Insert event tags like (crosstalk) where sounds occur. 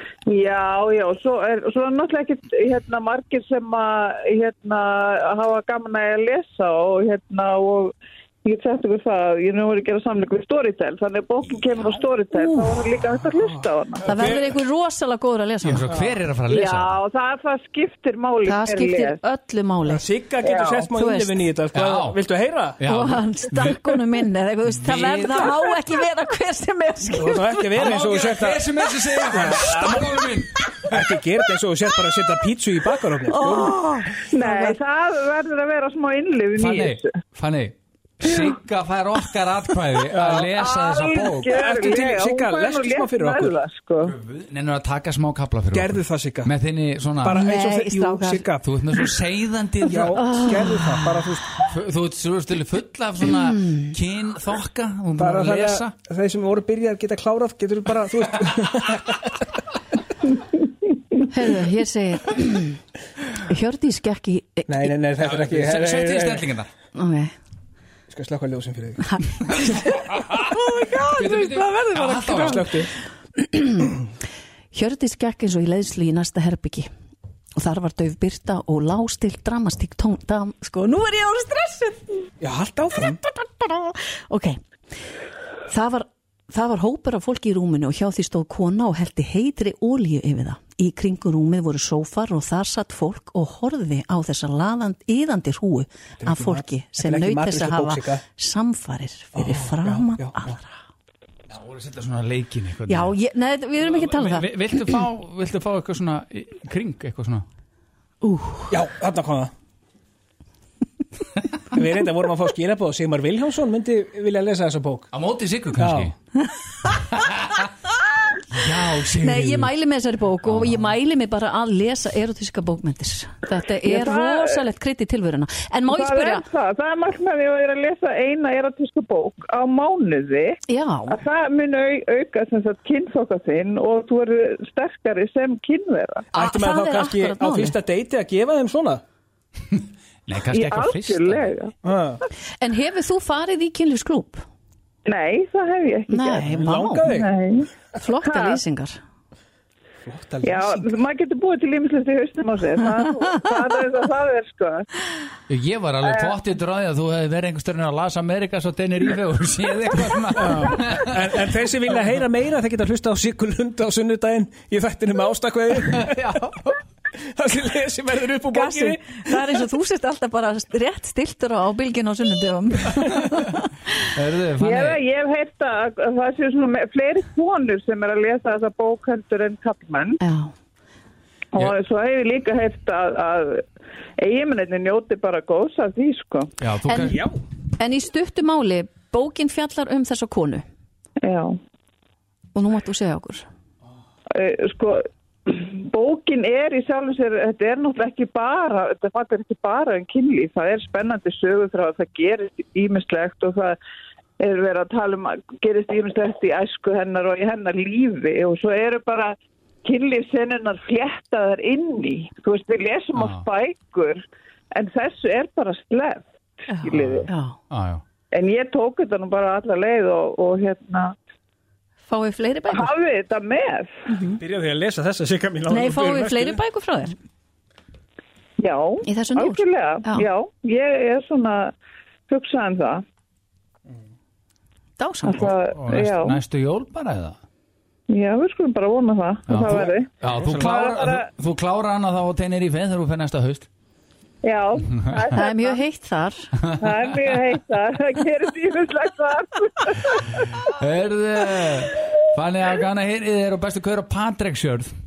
Já, já, svo er, svo er náttúrulega ekkert hérna, margir sem að hérna, hafa gaman að ég að lesa og hérna og ég get sagt ykkur það, ég er nú voru að gera samleik við Storytel, þannig að bókin kemur á Storytel, þá er það líka hægt að hlusta á hana. Það verður einhver rosalega góður að lesa Ég hana. er svo, hver er að fara að lesa þetta? Já, það, það skiptir máli Það hver les. skiptir öllu máli Sigga getur Já, sett smá þú veist. innlifin í þetta sko. Já. Viltu heyra? Já, og hann stakk honum inn eða eitthvað, þú veist, það Við- verður, það má ekki vera hver sem er sko. Þú skil veist ekki verið eins og þú sett hver að sem er sem segir (laughs) það Stakkólu minn ekki gert eins og þú sett bara að setja pítsu í bakarofni sko. Nei, það verður að vera smá innlifin í Fannig, þessu. Fannig Sigga fær okkar atkvæði að lesa þessa bók Algjörlega, Ertu til í- hún Sigga, fær nú lestu smá létt fyrir okkur. með það, sko. Nennir að taka smá kapla fyrir Gerðu það Sigga okkur Með þinni svona Bara eins og Nei, þeir, jú strákar. Sigga Þú ert með svo seiðandi Já, gerðu það, bara þú veist Þú þú ert svo stilu full af svona Mm. kyn þokka Þú ert búin bara að þannig lesa að þeir sem voru byrjar geta klárað getur bara, þú veist Heyrðu, hér segir Hjördís gekk í (laughs) Nei, nei, nei, þetta er ekki Se- nei, Settu í nei, nei. stellingan það okay. Ég Skal slökka ljósin fyrir þig Það verður bara Bara slökktu Hjördís gekk eins og í leiðslu í næsta herbyggi og þar var dauf byrta og lástilt dramastík tón dam, sko, nú er ég á stressin Já, haldt áfram ok það var, það var hópur af fólki í rúminu og hjá því stóð kona og heldi heitri ólíu yfir það í kringu rúmið voru sófar og þar satt fólk og horfði á þessa laðand yðandi hrúu af fólki mat- sem þetta er ekki naut þess að matreiðslu bók, hafa Sigga. samfarir fyrir já, framan já. aðra Það voru að setja svona leikin eitthvað já, ég, neð, við erum ekki að tala um það Vi- Viltu fá, viltu fá eitthvað svona í í kring, eitthvað svona Já, þarna kom (laughs) það Við reynda vorum að fá skilabóð Sigmar Vilhjámsson myndi vilja lesa þessa bók Á móti sigur kannski (laughs) Já, sigur Nei, ég mæli með þessari bók og ég mæli mig bara að lesa erotíska bókmyndir. Þetta er Já, það- rosalegt krydd í tilvöruna. En má ég Það spyrja? er það, það er marknaði að ég er að lesa eina erotísku bók á mánuði Já, að það mun au, auka sem sagt kynþokka þinn og þú eru sterkari sem kynvera. Ættum að Ah, það þá er kannski akkurat á málið. fyrsta deiti að gefa þeim svona Nei, kannski Í ekki á fyrsta algjörlega. Ha, en hefur þú farið í kynlífsklúb? Nei, það hef ég ekki gert. Nei, vá, Langaði þig? Nei. flotta Ha. lýsingar. Flotta Já, lýsing maður getur búið til ímislegt í haustum á sig. Það, það er það, það er sko. Ég var Eh. alveg fóttið dráði að þú hefði verið einhver stjórn að lasa Amerikas og Tenerife og (laughs) séð eitthvað svona En, en þeir sem vilja heyra meira þeir geta hlusta á Sigurlund á sunnudaginn í þættinu með ástakveði (laughs) Það sem lesi verður upp á Gassi, bókinni það er eins og þú sést alltaf bara rétt stiltur á bylginu á sunnundöfum. Hörðu, Ég hef, fannig ég hef heyrt að að það séu svona me- fleiri konur sem er að lesa þessa bók heldur en kallmenn Já, og Ég- svo hef ég líka heyrt að, að eiginmenninni njóti bara góðs af því sko. Já, þú En- kannski Já, en í stuttu máli, bókin fjallar um þessa konu Já. og nú máttu segja okkur. Eh, sko bókin er í sjálfum sér þetta er náttúrulega ekki bara þetta fattar ekki bara um kynlíf það er spennandi sögur frá að það gerist ímislegt og það er verið að tala um að gerist ímislegt í æsku hennar og í hennar lífi og svo eru bara kynlífsennunar fléttaðar inn í þú veist við lesum á Já. spækur en þessu er bara sleft skiljiði Já, Já, Ah, já en ég tók þetta nú bara alla leið og, og hérna fáið fleiri bækur? hafið þetta með byrjaði að lesa þessa Sigga mín Nei, fáið fleiri bækur frá þér? Já, Í þessum dúr? algjörlega, Já. já. ég er svona hugsað um það. Dásamt. Að það Og næst, já, næstu jól bara eða? já, við skulum bara vona það, Já, að það þú- verði. Já, þú klárar, Það er bara- þú, þú klárar hana þá á Tenerife þegar þú fyrir næsta haust Já, (laughs) Það er mjög heitt þar. það er mjög heitt að það gerir dýfuslegt það. Hörðu, fannig að gana hér þér og bestu kaur á Patreksjörð